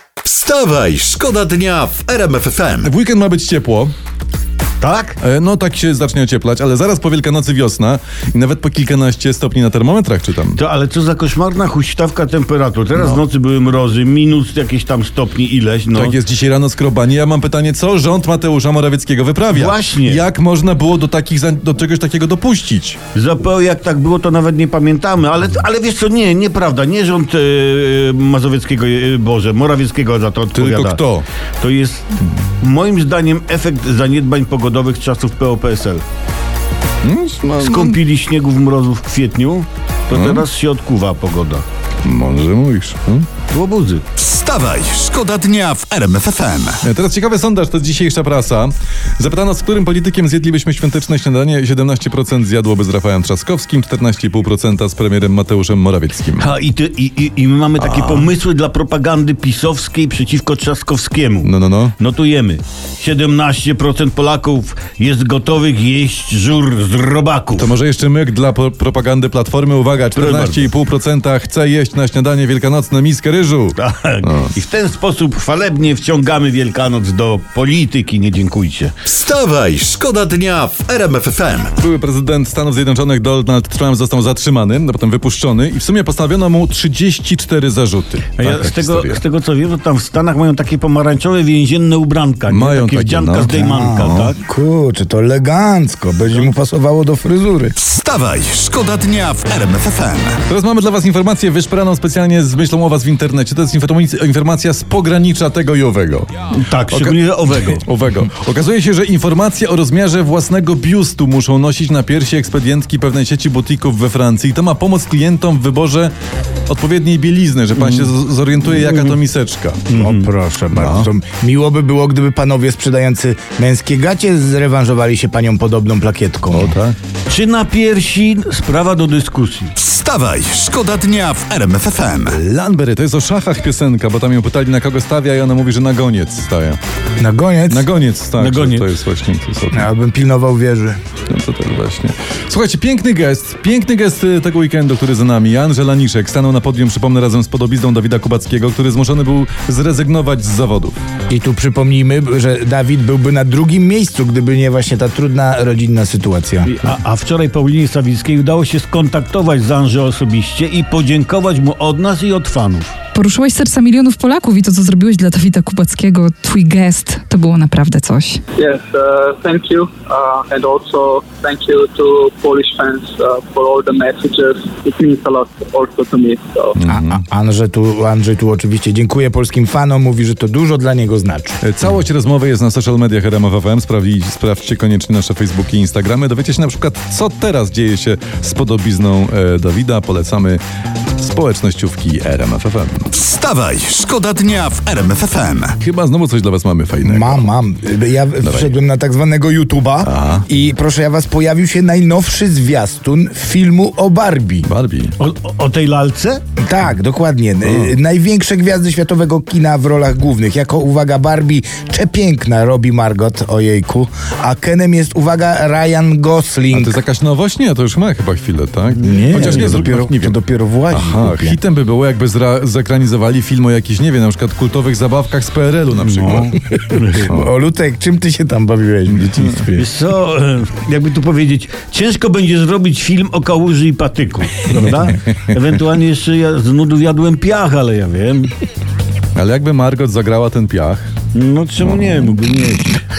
Wstawaj, szkoda dnia w RMF FM. W weekend ma być ciepło. Tak? E, No tak się zacznie ocieplać, ale zaraz po Wielkanocy wiosna i nawet po kilkanaście stopni na termometrach czytam. To, ale co za koszmarna huśtawka temperatur. Teraz w nocy były mrozy, minus jakieś tam stopni ileś. No. Tak jest dzisiaj rano skrobanie. Ja mam pytanie, co rząd Mateusza Morawieckiego wyprawia? Właśnie. Jak można było do, takich, za- do czegoś takiego dopuścić? Zapał jak tak było, to nawet nie pamiętamy. Ale, ale wiesz co, nie, nieprawda. Nie rząd e, Mazowieckiego, e, Boże, Morawieckiego za to odpowiada. kto? To jest moim zdaniem efekt zaniedbań pogodowych czasów POPSL. Hmm? No, Skąpili śniegów mrozów w kwietniu, to teraz się odkuwa pogoda. Może mówisz. Hmm? Łobuzy. Wstawaj, szkoda dnia w RMF FM. E, Teraz ciekawy sondaż, to jest dzisiejsza prasa. Zapytano, z którym politykiem zjedlibyśmy świąteczne śniadanie. 17% zjadłoby z Rafałem Trzaskowskim, 14,5% z premierem Mateuszem Morawieckim. Ha, i, ty, i, i, I my mamy takie pomysły dla propagandy pisowskiej przeciwko Trzaskowskiemu. No, no, no. Notujemy, 17% Polaków jest gotowych jeść żur z robaków. To może jeszcze myk dla po- propagandy Platformy. Uwaga, 14,5% chce jeść na śniadanie wielkanocne miskę ryżu. Tak. I w ten sposób chwalebnie wciągamy Wielkanoc do polityki, nie dziękujcie. Wstawaj, szkoda dnia w RMF FM. Były prezydent Stanów Zjednoczonych Donald Trump został zatrzymany, a potem wypuszczony i w sumie postawiono mu 34 zarzuty. A ja Taka z, tego, historia. z tego co wiem, to tam w Stanach mają takie pomarańczowe więzienne ubranka. Nie? Mają takie takie, wdzianka no. z Dejmanka, O, tak? Kurczę, to elegancko. Będzie mu pasowało do fryzury. Wstawaj, szkoda dnia w RMF FM. Teraz mamy dla was informację wyszperaną specjalnie z myślą o was w internecie. To jest informac- informacja z pogranicza tego i owego. Tak, szczególnie że owego. Owego. Okazuje się, że informacje o rozmiarze własnego biustu muszą nosić na piersi ekspedientki pewnej sieci butików we Francji. I to ma pomóc klientom w wyborze odpowiedniej bielizny, że pan się Mm. z- zorientuje, jaka to miseczka. O proszę bardzo. Miło by było, gdyby panowie sprzedający męskie gacie zrewanżowali się panią podobną plakietką. O tak. Czy na piersi? Sprawa do dyskusji. Wstawaj, szkoda dnia w RMF FM. Lanbery, to jest o szachach piosenka, bo tam ją pytali na kogo stawia i ona mówi, że na goniec stawia. Na koniec. Na goniec, tak. Na że goniec. To jest właśnie to jest o tym. Ja bym pilnował wieży. No to tak właśnie. Słuchajcie, piękny gest, piękny gest y, tego weekendu, który za nami. Jan Żelaniszek stanął na podium, przypomnę, razem z podobizną Dawida Kubackiego, który zmuszony był zrezygnować z zawodów. I tu przypomnijmy, że Dawid byłby na drugim miejscu, gdyby nie właśnie ta trudna rodzinna sytuacja. A, a wczoraj Paulinie Sawickiej udało się skontaktować z Anżę osobiście i podziękować mu od nas i od fanów. Poruszyłeś serca milionów Polaków i to, co zrobiłeś dla Dawida Kubackiego, twój gest, to było naprawdę coś. Yes, uh, thank you. Uh, and also thank you to Polish fans uh, for all the messages. It means a lot also to me. So. A, a Andrzej, tu, Andrzej tu oczywiście dziękuję polskim fanom, mówi, że to dużo dla niego znaczy. E, Całość rozmowy jest na social mediach RMFFM. Sprawdźcie koniecznie nasze Facebooki i Instagramy. Dowiecie się na przykład, co teraz dzieje się z podobizną e, Dawida. Polecamy społecznościówki RMFFM. Wstawaj, szkoda dnia w RMF FM. Chyba znowu coś dla was mamy fajnego. Mam, mam. Ja wszedłem na tak zwanego YouTube'a i proszę ja was, pojawił się najnowszy zwiastun filmu o Barbie. Barbie. O, o- o tej lalce? Tak, dokładnie. Y, Największe gwiazdy światowego kina w rolach głównych. Jako, uwaga, Barbie przepiękna robi Margot, ojejku. A Kenem jest, uwaga, Ryan A to Gosling. jest jakaś nowość? Nie, to już ma chyba chwilę, tak? Chociaż nie, to zrób- no, dopiero, nie to wiem. dopiero właśnie. Aha, hitem by było, jakby zra- zekranizowali film o jakichś, nie wiem, na przykład kultowych zabawkach z PRL-u na przykład. O, Lutek, czym ty się tam bawiłeś w dzieciństwie? Wiesz co, e, jakby tu powiedzieć, ciężko będzie zrobić film o kałuży i patyku, prawda? Ewentualnie jeszcze ja z nudów jadłem piach, ale ja wiem. Ale jakby Margot zagrała ten piach, No czemu nie, mógłbym mieć.